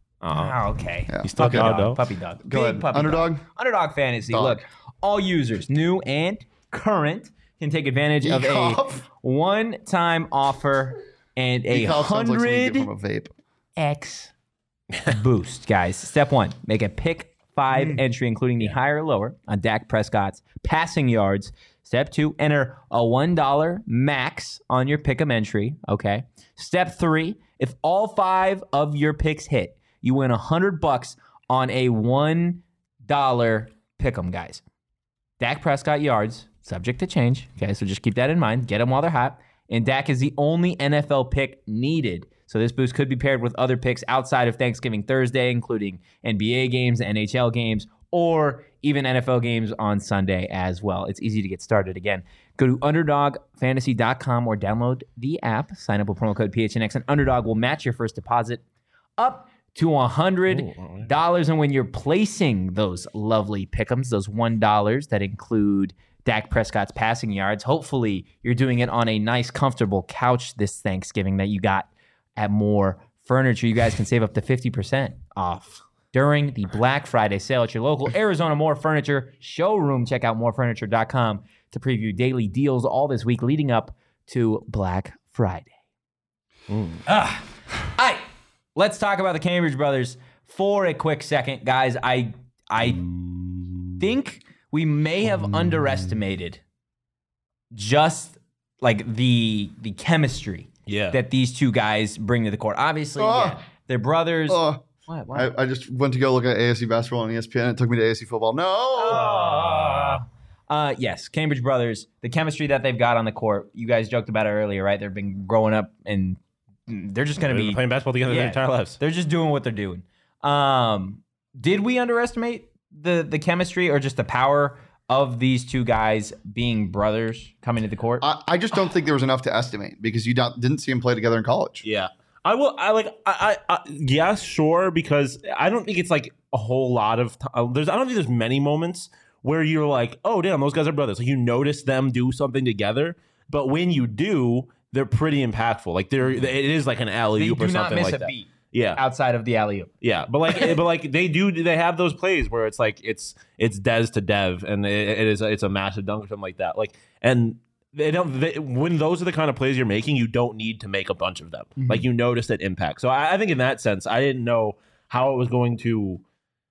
Aw. Oh, okay. Yeah. He's still Okay. got Dog, though. Puppy dog. Go Big ahead. Puppy Dog. Underdog. Underdog fantasy. Dog. Look, all users, new and current, can take advantage of a Ecoff. one-time offer and a Ecoff sounds like something you hundred get from a vape. x boost, guys. Step one: make a pick five entry, including the higher or lower on Dak Prescott's passing yards. Step two: enter a one dollar max on your pick'em entry. Okay. Step three: if all five of your picks hit, you win a hundred bucks on a one dollar pick'em, guys. Dak Prescott yards, subject to change. Okay, so just keep that in mind. Get them while they're hot. And Dak is the only NFL pick needed. So this boost could be paired with other picks outside of Thanksgiving Thursday, including NBA games, NHL games, or even NFL games on Sunday as well. It's easy to get started again. Go to underdogfantasy.com or download the app. Sign up with promo code PHNX, and Underdog will match your first deposit up to a hundred dollars. And when you're placing those lovely pickums, those one dollars that include Dak Prescott's passing yards, hopefully you're doing it on a nice, comfortable couch this Thanksgiving that you got at more furniture. You guys can save up to fifty percent off. During the Black Friday sale at your local Arizona More Furniture showroom, check out morefurniture.com to preview daily deals all this week leading up to Black Friday. Ah, I let's talk about the Cambridge brothers for a quick second, guys. I I think we may have underestimated just like the the chemistry Yeah. that these two guys bring to the court. Obviously, Ah. yeah, they're brothers. Uh, What, what? E Oh. I, I just went to go look at ASU basketball on ESPN. It took me to ASU football. No. Ah. Uh, yes, Cambridge brothers, the chemistry that they've got on the court. You guys joked about it earlier, right? They've been growing up and they're just going They've to been be playing basketball together Yeah. their entire lives. they're just doing what they're doing. Um, did we underestimate the the chemistry or just the power of these two guys being brothers coming to the Uh, court? I, I just don't think there was enough to estimate because you don't, didn't see them play together in college. Yeah. I will. I like. I, I, I. Yeah, sure. Because I don't think it's like a whole lot of. ti- uh there's. I don't think there's many moments where you're like, oh damn, those guys are brothers. Like you notice them do something together, but when you do, they're pretty impactful. Like they're. It is like an alley they oop do or not something miss like a that. beat Yeah. outside of the alley oop. Yeah, but like, eh, but like they do, they have those plays where it's like it's it's Dez to Dev, and it, it is it's a massive dunk or something like that. Like, and they don't they, when those are the kind of plays you're making, you don't need to make a bunch of them. Mm-hmm. Mhm. Like you notice that impact. So I, I think in that sense, I didn't know how it was going to.